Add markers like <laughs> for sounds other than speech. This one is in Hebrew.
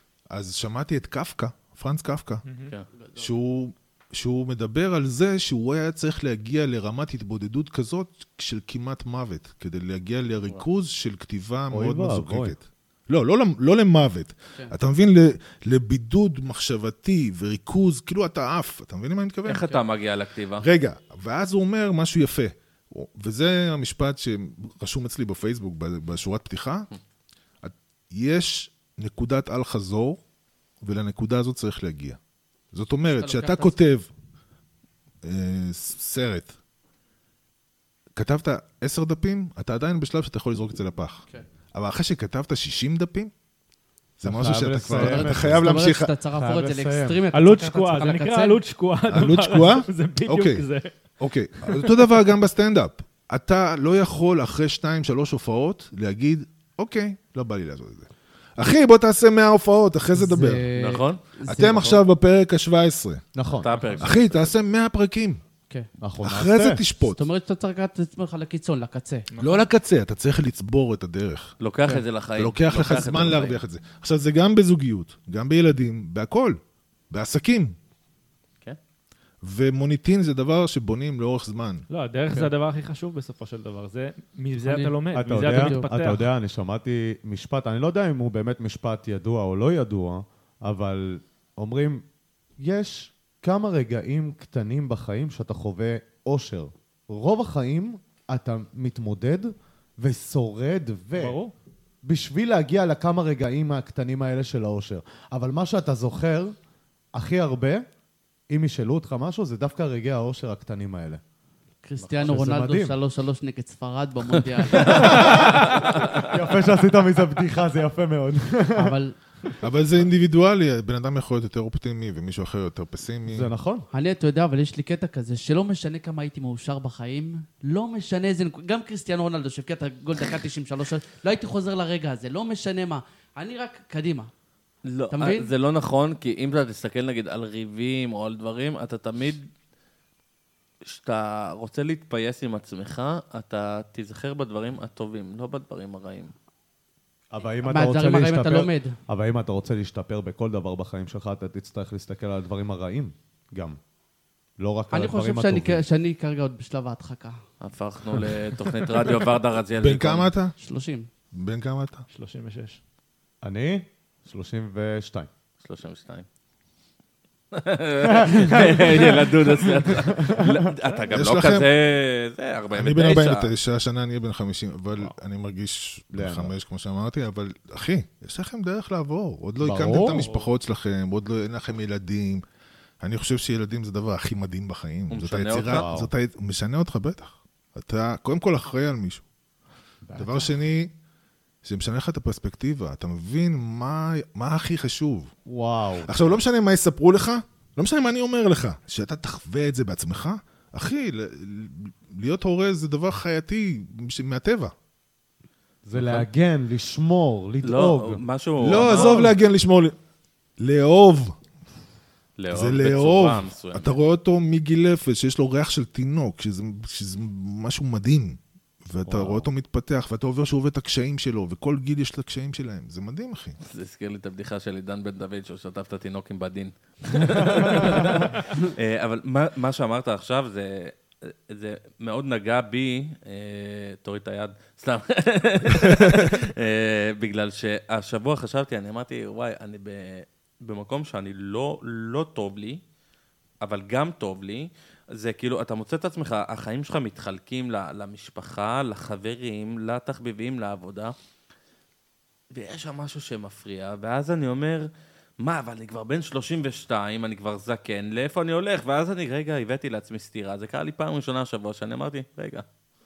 אז שמעתי את קפקא, פרנץ קפקא, כן. שהוא, שהוא מדבר על זה שהוא היה צריך להגיע לרמת התבודדות כזאת של כמעט מוות, כדי להגיע לריכוז של כתיבה אוי מאוד ואבוי. מזוקקת. לא, לא, למ- לא למוות. כן. אתה מבין? ל- לבידוד מחשבתי וריכוז, כאילו אתה עף. אתה מבין למה אני מתכוון? לא- איך אתה מגיע לכתיבה? רגע, ואז הוא אומר משהו יפה, וזה המשפט שרשום אצלי בפייסבוק ב- בשורת פתיחה. את- יש נקודת אל-חזור, ולנקודה הזאת צריך להגיע. זאת אומרת, כשאתה לוקח כשאתה את כותב אה, ס- סרט, כתבת עשר דפים, אתה עדיין בשלב שאתה יכול לזרוק את זה לפח. כן. אבל אחרי שכתבת 60 דפים, זה משהו שאתה לסיים כבר, אתה את חייב להמשיך. זאת אומרת שאתה צריך חייב לעבור את זה לסיים. לאקסטרים. אתה עלות צריך לקחת שקועה, את זה עצמך נקרא לקצה. עלות שקועה. הדבר עלות הזה. שקועה? <laughs> זה בדיוק אוקיי. זה. אוקיי, אז אותו דבר גם בסטנדאפ. אתה לא יכול אחרי שתיים, שלוש הופעות להגיד, אוקיי, לא בא לי לעשות את זה. אחי, בוא תעשה 100 הופעות, אחרי זה דבר. אה, נכון? זה- אתם עכשיו בפרק ה-17. נכון. אתה הפרק. אחי, תעשה 100 פרקים, כן. אנחנו אחרי זה נעשה. תשפוט. זאת אומרת שאתה צריך לקחת את עצמך לקיצון, לקצה. לא לקצה, אתה צריך לצבור את הדרך. אה, לוקח את זה לחיים. לוקח לך את זה זמן לחיים. להרוויח את זה. עכשיו, זה גם בזוגיות, גם בילדים, בהכל, בעסקים. כן. ומוניטין זה דבר שבונים לאורך זמן. לא, הדרך זה הדבר הכי חשוב בסופו של דבר. זה, מזה אני- אתה לומד, כן. אתה כן, מזה יודע, אתה מתפתח. אתה יודע, אני שמעתי משפט, אני לא יודע אם הוא באמת משפט ידוע או לא ידוע, אבל אומרים, יש כמה רגעים קטנים בחיים שאתה חווה אושר. רוב החיים אתה מתמודד ושורד ו... ברור. בשביל להגיע לכמה רגעים הקטנים האלה של האושר. אבל מה שאתה זוכר הכי הרבה, אם ישאלו אותך משהו, זה דווקא רגעי האושר הקטנים <laughs> האלה. קריסטיאנו שזה רונלדו מדהים. 3-3 נגד ספרד במונדיאל. יפה שעשית מזה בדיחה, זה יפה מאוד. אבל אבל זה אינדיבידואלי, בן אדם יכול להיות יותר אופטימי ומישהו אחר יותר פסימי. זה נכון. אני, אתה יודע, אבל יש לי קטע כזה, שלא משנה כמה הייתי מאושר בחיים, לא משנה איזה... נק- גם קריסטיאנו רונלדו שהבקיע את הגול דקה 93, לא הייתי חוזר לרגע הזה, לא משנה מה. אני רק קדימה. לא, אתה מבין? זה לא נכון, כי אם אתה תסתכל נגיד על ריבים או על דברים, אתה תמיד, כשאתה רוצה להתפייס עם עצמך, אתה תיזכר בדברים הטובים, לא בדברים הרעים. אבל אם אתה רוצה מהדברים הרעים אתה להשתפר... לומד. אבל אם אתה רוצה להשתפר בכל דבר בחיים שלך, אתה תצטרך להסתכל על הדברים הרעים גם. לא רק על אני הדברים חושב הטובים. שאני כ- שאני כרגע עוד בשלב ההדחקה. <laughs> הפכנו לתוכנית רדיו ורדה רזיאל. בן כמה אתה? 30. בן כמה אתה? 36. אני? 32. <laughs> 32. ילד דוד עשרה. <laughs> לא, אתה גם יש לא לכם- כזה... זה אני בן 49. 49, השנה אני אהיה בן 50, אבל אני מרגיש בן לאן? 5, כמו שאמרתי, אבל אחי, יש לכם דרך לעבור. עוד לא ברור. הקמתם את המשפחות שלכם, עוד לא, אין לכם ילדים. אני חושב שילדים זה הדבר הכי מדהים בחיים. הוא זאת משנה היצירה, אותך? זאת ה... הוא משנה אותך בטח. אתה קודם כל אחראי על מישהו. דבר שני, זה משנה לך את הפרספקטיבה, אתה מבין מה, מה הכי חשוב. וואו. עכשיו, לא משנה מה יספרו לך, לא משנה מה אני אומר לך, שאתה תחווה את זה בעצמך, אחי, ל- ל- להיות הורה זה דבר חייתי ש- מהטבע. זה להגן, לשמור, לא, לדאוג. משהו... לא, עזוב להגן, לשמור, ל- לאהוב. זה לאהוב. בצורה מסוימת. אתה רואה אותו מגיל אפס, שיש לו ריח של תינוק, שזה, שזה משהו מדהים. ואתה וואו. רואה אותו מתפתח, ואתה עובר שהוא עובר את הקשיים שלו, וכל גיל יש את הקשיים שלהם. זה מדהים, אחי. זה הזכיר לי את הבדיחה של עידן בן דוד, שהוא שטף את התינוק עם בדין. אה, אבל מה- מה שאמרת עכשיו, זה... זה מאוד נגע בי, אה, תוריד את היד, סתם, אה, בגלל שהשבוע חשבתי, אני אמרתי, וואי, אני ב- במקום שאני לא, לא טוב לי, אבל גם טוב לי, זה כאילו, אתה מוצא את עצמך, החיים שלך מתחלקים ל- למשפחה, לחברים, לתחביבים, לעבודה, ויש שם משהו שמפריע, ואז אני אומר, מה, אבל אני כבר בן 32, אני כבר זקן, לאיפה אני הולך? ואז אני, רגע, הבאתי לעצמי סטירה. זה קרה לי פעם ראשונה השבוע, שאני אמרתי, רגע,